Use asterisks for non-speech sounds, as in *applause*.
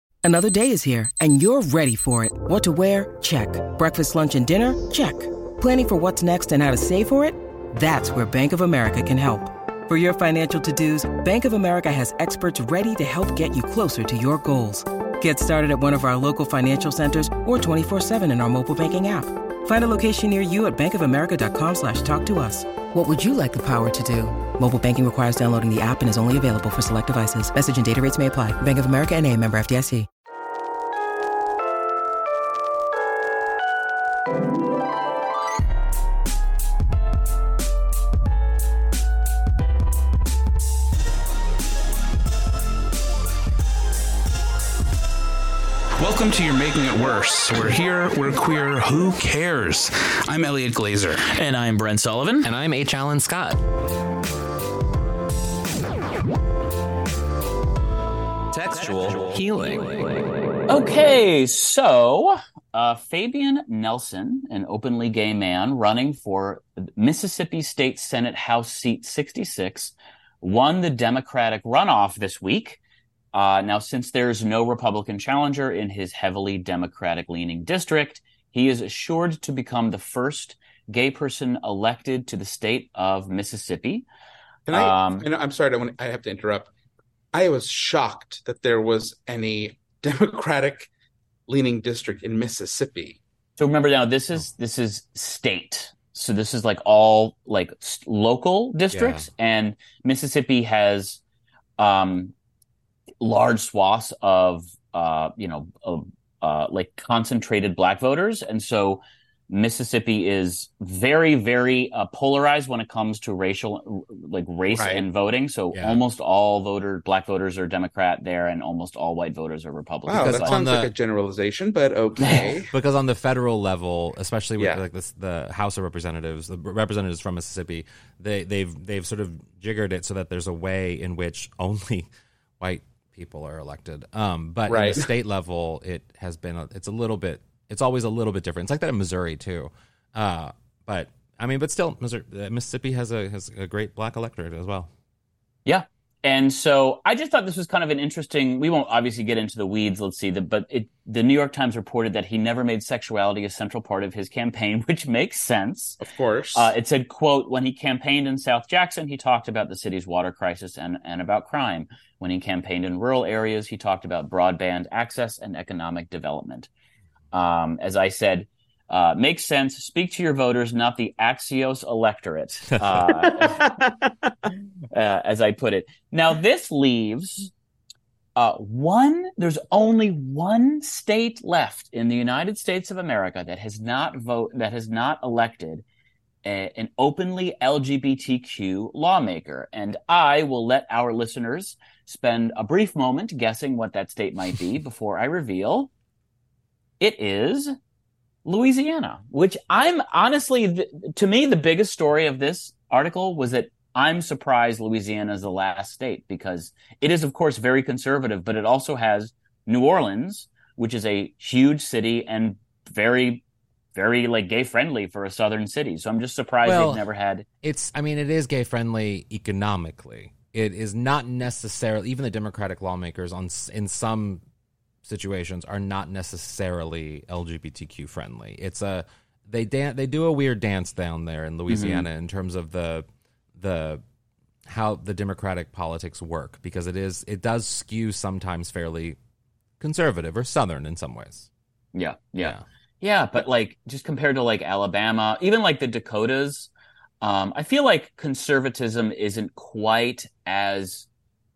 Another day is here, and you're ready for it. What to wear? Check. Breakfast, lunch, and dinner? Check. Planning for what's next and how to save for it? That's where Bank of America can help. For your financial to-dos, Bank of America has experts ready to help get you closer to your goals. Get started at one of our local financial centers or 24-7 in our mobile banking app. Find a location near you at bankofamerica.com slash talk to us. What would you like the power to do? Mobile banking requires downloading the app and is only available for select devices. Message and data rates may apply. Bank of America and a member FDIC. Welcome to You're Making It Worse. We're here, we're queer, who cares? I'm Elliot Glazer. And I'm Brent Sullivan. And I'm H. Allen Scott. Textual healing. Okay, so uh, Fabian Nelson, an openly gay man running for Mississippi State Senate House Seat 66, won the Democratic runoff this week. Uh, now, since there's no Republican challenger in his heavily Democratic leaning district, he is assured to become the first gay person elected to the state of Mississippi. Can I, um, I'm sorry, I, want, I have to interrupt. I was shocked that there was any *laughs* Democratic leaning district in Mississippi. So remember now, this is this is state. So this is like all like local districts, yeah. and Mississippi has um, large swaths of uh, you know of uh, like concentrated black voters, and so Mississippi is very very uh, polarized when it comes to racial like race right. and voting. So yeah. almost all voter black voters are Democrat there, and almost all white voters are Republican. Wow, that sounds the, like a generalization, but okay. *laughs* *laughs* because on the federal level, especially with yeah. like this, the House of Representatives, the representatives from Mississippi, they they've they've sort of jiggered it so that there's a way in which only *laughs* white people are elected. Um, but right. at the *laughs* state level, it has been a, it's a little bit it's always a little bit different. It's like that in Missouri too. Uh, but I mean, but still, Missouri, uh, Mississippi has a has a great black electorate as well. Yeah, and so I just thought this was kind of an interesting. We won't obviously get into the weeds. Let's see, the, but it, the New York Times reported that he never made sexuality a central part of his campaign, *laughs* which makes sense. Of course, uh, it said, "quote When he campaigned in South Jackson, he talked about the city's water crisis and and about crime. When he campaigned in rural areas, he talked about broadband access and economic development." Um, as I said, uh, makes sense. Speak to your voters, not the Axios electorate, *laughs* uh, uh, as I put it. Now, this leaves uh, one. There's only one state left in the United States of America that has not vote that has not elected a, an openly LGBTQ lawmaker, and I will let our listeners spend a brief moment guessing what that state might be before I reveal. It is Louisiana, which I'm honestly, to me, the biggest story of this article was that I'm surprised Louisiana is the last state because it is, of course, very conservative, but it also has New Orleans, which is a huge city and very, very like gay friendly for a southern city. So I'm just surprised well, they've never had. It's, I mean, it is gay friendly economically. It is not necessarily even the Democratic lawmakers on in some situations are not necessarily LGBTQ friendly. It's a they dan- they do a weird dance down there in Louisiana mm-hmm. in terms of the the how the democratic politics work because it is it does skew sometimes fairly conservative or southern in some ways. Yeah, yeah. Yeah, yeah but like just compared to like Alabama, even like the Dakotas, um, I feel like conservatism isn't quite as